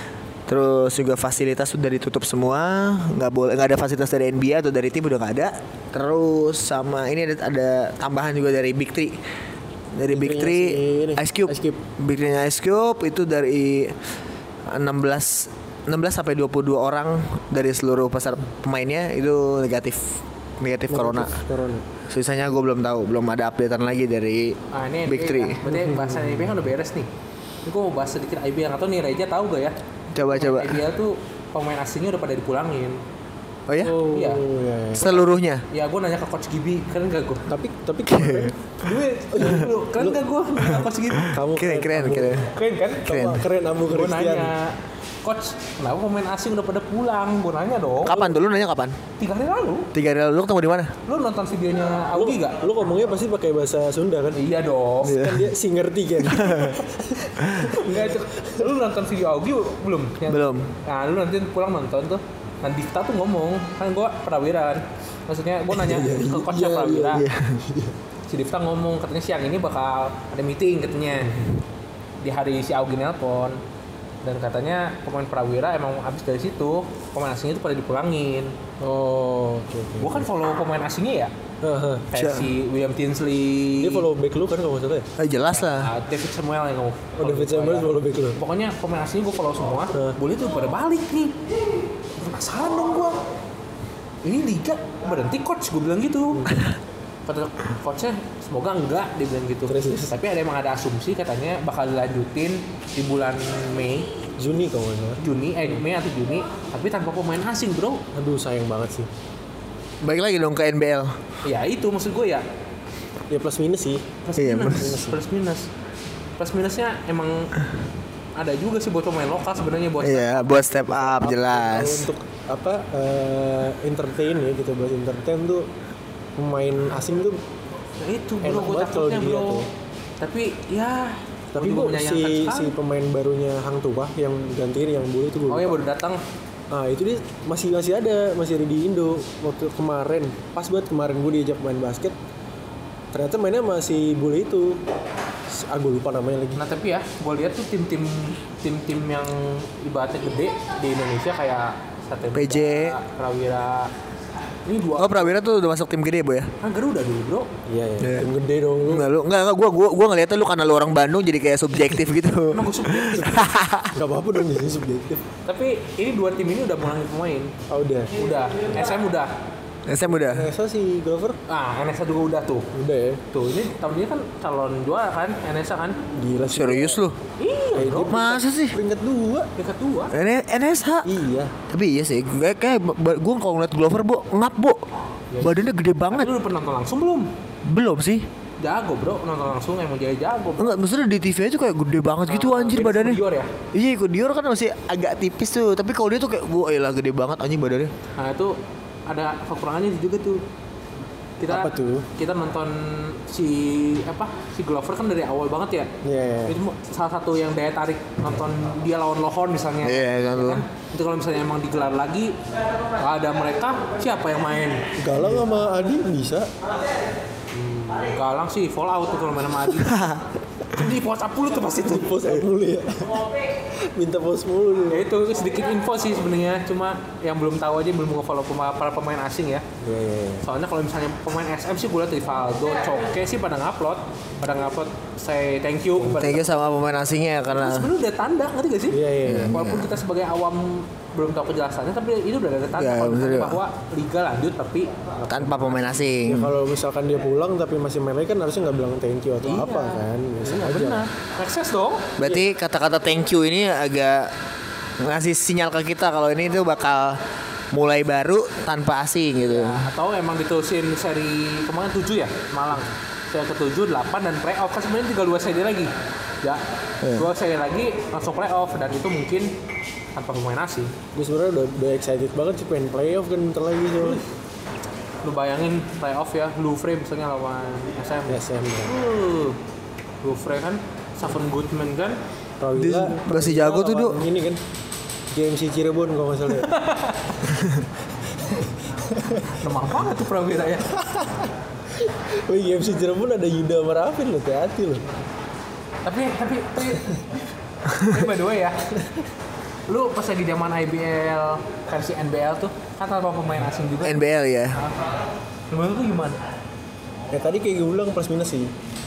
terus juga fasilitas sudah ditutup semua nggak boleh nggak ada fasilitas dari NBA atau dari tim udah nggak ada terus sama ini ada, ada tambahan juga dari Big Three dari Big Big Three Three ini, Ice Cube. Ice Cube. Big Three-nya Ice Cube itu dari 16 16 sampai 22 orang dari seluruh pasar pemainnya itu negatif negatif corona. Corona. Sisanya gue belum tahu, belum ada updatean lagi dari ah ini Big NBA, Three. berarti bahasan NBA kan udah beres nih ini gue mau bahas sedikit IBL atau nih Reja tahu gak ya Coba coba. IBL tuh pemain aslinya udah pada dipulangin Oh ya? iya Oh, iya, iya. Seluruhnya. ya gue nanya ke coach Gibi keren gak gue Tapi tapi kan- keren. gue lu keren gak gue nanya coach Gibi kamu Keren keren keren. keren kan? Keren. Kamu keren Abu gue Christian. nanya coach kenapa pemain asing udah pada pulang gue nanya dong Kapan dulu nanya kapan? tiga hari lalu Tiga hari lalu lu ketemu di mana? lu nonton videonya Lu, Augie gak lu ngomongnya pasti pakai bahasa Sunda kan? iya dong Kan dia singer tiga. Enggak itu. Lu nonton video Augie belum? Yang- Belum. Nah, lu nanti pulang nonton tuh. Nah, Difta tuh ngomong, kan gua prawira kan. Maksudnya gua nanya ke coachnya iya, prawira. Si Difta ngomong katanya siang ini bakal ada meeting katanya. Di hari si Augie nelpon. Dan katanya pemain prawira emang abis dari situ pemain asingnya itu pada dipulangin. oh, oke oke. Gua kan follow pemain asingnya ya. Haha. Siap. Kayak si William Tinsley. Dia follow back lu kan kalau nggak salah ya? Eh, jelas lah. Ah, David Samuel yang ngomong. Oh, David Samuel follow back lu. pokoknya pemain aslinya gue follow semua Hah. boleh tuh pada balik nih penasaran dong gue ini liga berhenti coach gue bilang gitu kata coachnya semoga enggak dia bilang gitu Hmm. Terus, terus. tapi ada emang ada asumsi katanya bakal dilanjutin di bulan Mei Juni kalau nggak salah. Juni eh Mei atau Juni tapi tanpa pemain asing bro Aduh sayang banget sih. Baik lagi dong ke NBL. ya itu maksud gue ya Ya plus minus sih. plus Iya, minus plus minus plus minusnya emang ada juga sih buat pemain lokal sebenarnya buat Iya, buat step up Kalau jelas. Untuk apa eh, entertain ya gitu buat entertain tuh pemain asing tuh Nah, itu bro gue Enak banget takutnya kalau dia bro tuh. tapi ya gua tapi juga gua menyayangkan si si sekali. pemain barunya Hang Tua yang gantiin yang bulu itu gue. oh ya baru datang Nah itu dia masih masih ada masih ada di Indo waktu kemarin pas buat kemarin gue diajak main basket ternyata mainnya masih bule itu ah gue lupa namanya lagi nah tapi ya gue lihat tuh tim-tim tim-tim yang ibaratnya gede di Indonesia kayak Satria PJ. Muda, Prawira ini dua Oh Prawira tuh udah masuk tim gede bu ya? kan Garuda dulu bro iya iya tim gede dong lu Enggak lu, enggak, enggak gua gua gua ngeliatnya lu karena lu orang Bandung jadi kayak subjektif gitu. emang gue subjektif nggak apa apa dong jadi subjektif tapi ini dua tim ini udah mulangin pemain ah udah udah SM udah SM Nah, udah. Nesa si Glover ah NSA juga udah tuh udah ya tuh ini tahun ini kan calon juara kan NSA kan gila sih Serius lu? iya Kayak bro dia Masa sih? peringkat dua dekat dua Ini NSH. iya Tapi iya sih, gue kayak gue kalau ngeliat Glover bu ngap bu, badannya gede banget. lu udah pernah nonton langsung belum Belum sih? jago bro nonton langsung emang jadi jago bro Enggak, maksudnya di TV aja kayak gede banget gitu anjir beda sama badannya. Dior ya? Iya, ikut Dior kan masih agak tipis tuh. Tapi kalau dia tuh kayak gue elah gede banget anjing badannya. Nah itu ada kekurangannya juga tuh. Kita Apa tuh? kita nonton si apa si Glover kan dari awal banget ya. Iya, iya. Itu mu- salah satu yang daya tarik nonton dia lawan Lohorn misalnya. Iya, kan lu. Kan? Itu kalau misalnya emang digelar lagi nggak ada mereka siapa yang main? Galang sama Adi bisa Galang sih Fallout tuh kalau main sama Adi. Kan Di WhatsApp dulu tuh pasti tuh. post up mulu ya minta post mulu Ya itu itu sedikit info sih sebenarnya cuma yang belum tahu aja belum nge-follow pema- para pemain asing ya. iya iya iya. soalnya kalau misalnya pemain SM sih gue liat Rivaldo, Coke sih pada ngupload pada ngupload say thank you kepada Thank you sama pemain asingnya Itu karena sebenarnya udah tanda ngerti gak sih? Iya, iya, iya. Walaupun kita sebagai awam belum tahu kejelasannya, tapi itu udah ada tanda Iya, kalau betul, misalnya iya. bahwa liga lanjut tapi tanpa pemain Ya asing. kalau misalkan dia pulang tapi masih main lagi kan harusnya nggak bilang thank you atau apa kan. Biasa Iya, aja. benar. Akses dong. Berarti kata-kata thank you ini agak ngasih sinyal ke kita kalau ini tuh bakal mulai baru tanpa asing gitu. atau emang diterusin seri kemarin 7 ya Malang seri ke-7, 8 dan playoff kan sebenarnya tinggal dua seri lagi ya dua seri lagi langsung playoff dan itu mungkin tanpa pemain asing Gue sebenarnya udah, udah excited banget sih pengen playoff kan bentar lagi tuh. lu bayangin playoff ya Louvre misalnya lawan SM SM. uh, Louvre kan Seven Goodman kan Dia Prawira. masih Prawira jago tuh, lawan Ini kan GMC Cirebon kalau nggak salah. ya. lemah banget tuh Prawira ya Wih GMC Cirebon ada Yuda Marafin loh, hati-hati loh. tapi tapi tapi tapi by the way ya lu pas lagi zaman IBL versi NBL tuh kan tanpa pemain asing juga NBL ya. menurut lu gimana? Ya tadi kayak gue bilang plus minus sih.